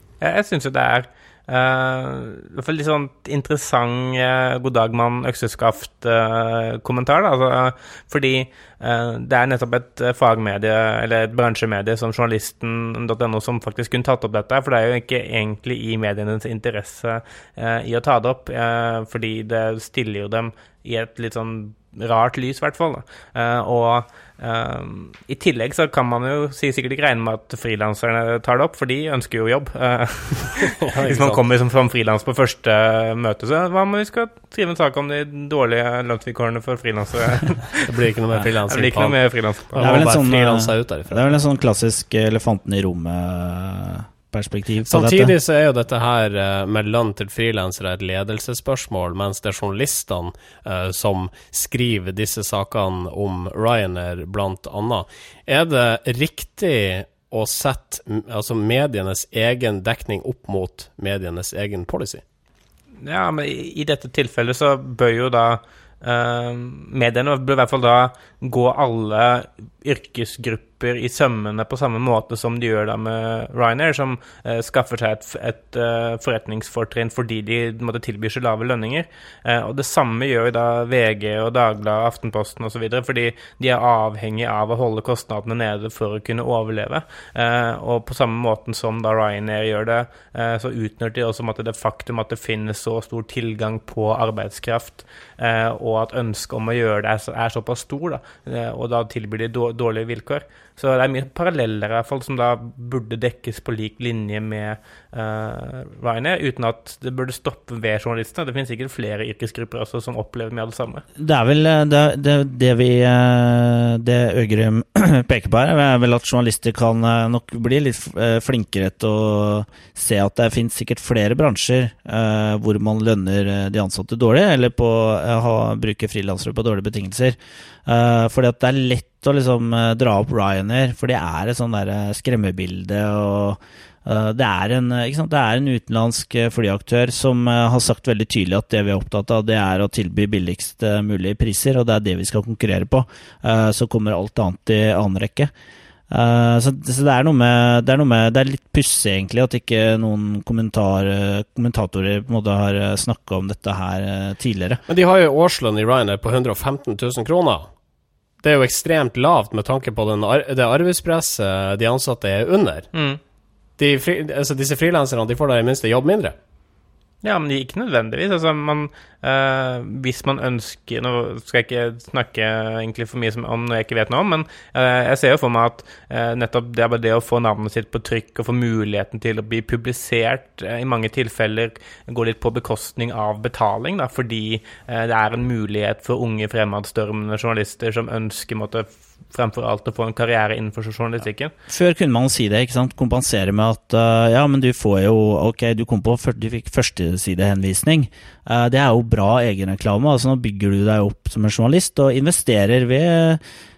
Jeg, jeg syns jo det er i hvert fall litt sånn interessant uh, god dag, mann, økseskaft-kommentar. Uh, altså, fordi det er nettopp et fagmedie, eller et bransjemedie som journalisten.no som faktisk kunne tatt opp dette. For det er jo ikke egentlig i medienes interesse i å ta det opp, fordi det stiller jo dem i et litt sånn rart lys, i hvert fall. Uh, og uh, i tillegg så kan man jo si sikkert ikke regne med at frilanserne tar det opp, for de ønsker jo jobb. Uh, hvis man kommer som, som frilans på første møte, så hva om vi skal skrive en sak om de dårlige lønnsvilkårene for frilansere? det blir ikke noe mer frilansing. Det. Det sånn, det er vel en sånn klassisk elefanten i rommet perspektiv på Samtidig dette. så er jo dette her eh, med lønn til frilansere et ledelsesspørsmål, mens det er journalistene uh, som skriver disse sakene om Ryanair, blant annet. Er det riktig å sette altså medienes egen dekning opp mot medienes egen policy? Ja, men i, i dette tilfellet så bør jo da uh, mediene bør i hvert fall da gå alle yrkesgrupper i sømmene på samme måte som de gjør da med Ryanair, som eh, skaffer seg et, et uh, forretningsfortrinn fordi de måtte tilby så lave lønninger. Eh, og Det samme gjør da VG og Dagbladet, Aftenposten osv., fordi de er avhengig av å holde kostnadene nede for å kunne overleve. og på samme måten som da Ryanair gjør det, så utnytter de også at det faktum at det finnes så stor tilgang på arbeidskraft, og at ønsket om å gjøre det er, er såpass stor, da, og da tilbyr de dårlige vilkår. Så det er mye paralleller i hvert fall som da burde dekkes på lik linje med uh, Ryanair, uten at det burde stoppe ved journalistene. Det finnes sikkert flere yrkesgrupper også som opplever mye av det samme. Det er vel eh, det, det, det vi eh, Det Øgrim peker på her, er vel at journalister kan nok bli litt flinkere til å se at det finnes sikkert flere bransjer uh, hvor man lønner de ansatte dårlig, eller på å bruke frilansere på dårlige betingelser. Uh, fordi at det er lett å liksom dra opp Ryanair, for det er et sånn skremmebilde. og det er, en, det er en utenlandsk flyaktør som har sagt veldig tydelig at det vi er opptatt av, det er å tilby billigst mulige priser, og det er det vi skal konkurrere på. Så kommer alt annet i annen rekke. Så, så det, er med, det, er noe med, det er litt pussig, egentlig, at ikke noen kommentar, kommentatorer på en måte har snakka om dette her tidligere. Men de har jo årslønn i Ryanair på 115 000 kroner det er jo ekstremt lavt med tanke på den, det arbeidspresset de ansatte er under. Mm. De fri, altså disse frilanserne får da i minste jobb mindre. Ja, men ikke nødvendigvis. Altså, man, øh, hvis man ønsker Nå skal jeg ikke snakke for mye om noe jeg ikke vet noe om, men øh, jeg ser jo for meg at øh, nettopp det, det, å få navnet sitt på trykk og få muligheten til å bli publisert, i mange tilfeller går litt på bekostning av betaling, da, fordi det er en mulighet for unge fremadstormende journalister som ønsker måtte fremfor alt å få en karriere innenfor journalistikken. Før kunne man si det, ikke sant. Kompensere med at uh, ja, men du får jo Ok, du kom på du fikk førstesidehenvisning. Uh, det er jo bra egenreklame. Altså, nå bygger du deg opp som en journalist og investerer ved